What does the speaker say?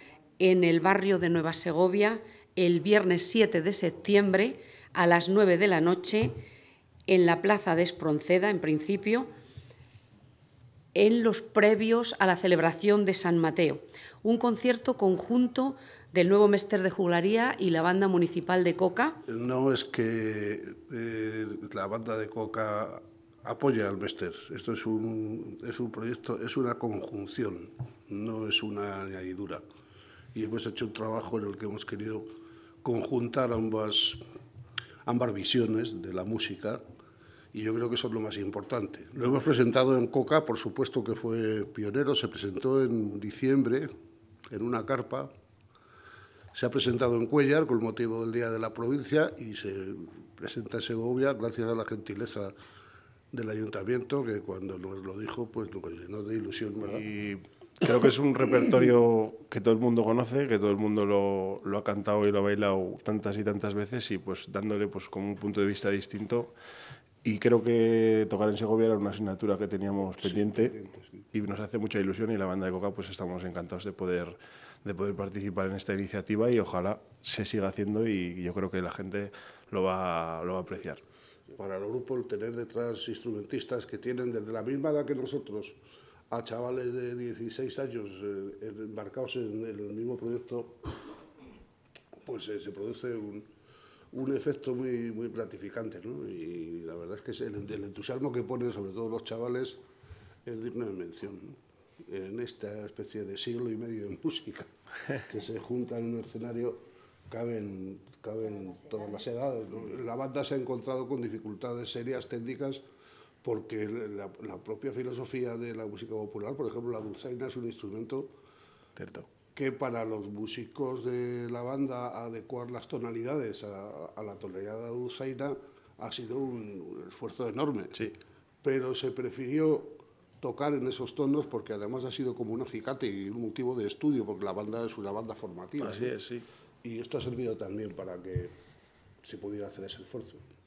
en el barrio de Nueva Segovia el viernes 7 de septiembre a las 9 de la noche en la Plaza de Espronceda, en principio, en los previos a la celebración de San Mateo. Un concierto conjunto del nuevo Mester de Juglaría y la banda municipal de Coca. No es que eh, la banda de Coca apoya al Mester. Esto es un, es un proyecto, es una conjunción, no es una añadidura. Y hemos hecho un trabajo en el que hemos querido conjuntar ambas, ambas visiones de la música y yo creo que eso es lo más importante. Lo hemos presentado en Coca, por supuesto que fue pionero, se presentó en diciembre en una carpa, se ha presentado en Cuellar con motivo del Día de la Provincia y se presenta en Segovia gracias a la gentileza del ayuntamiento que cuando nos lo dijo pues nos llenó de ilusión. Y creo que es un repertorio que todo el mundo conoce, que todo el mundo lo, lo, ha cantado y lo ha bailado tantas y tantas veces y pues dándole pues como un punto de vista distinto. Y creo que tocar en Segovia era una asignatura que teníamos pendiente y nos hace mucha ilusión y la banda de Coca pues estamos encantados de poder, de poder participar en esta iniciativa y ojalá se siga haciendo y yo creo que la gente lo va, lo va a apreciar para el grupo el tener detrás instrumentistas que tienen desde la misma edad que nosotros a chavales de 16 años eh, embarcados en, el mismo proyecto, pues eh, se produce un, un, efecto muy, muy gratificante. ¿no? Y la verdad es que el, el, entusiasmo que ponen sobre todo los chavales es digno de mención. En esta especie de siglo y medio de música que se junta en un escenario caben, caben todas las edades. La banda se ha encontrado con dificultades serias técnicas porque la, la, propia filosofía de la música popular, por ejemplo, la dulzaina es un instrumento Cierto. que para los músicos de la banda adecuar las tonalidades a, a la tonalidad de la dulzaina ha sido un esfuerzo enorme. Sí. Pero se prefirió tocar en esos tonos porque además ha sido como un acicate y un motivo de estudio porque la banda es una banda formativa. Así es, sí y esto ha servido también para que se pudiera hacer ese esfuerzo.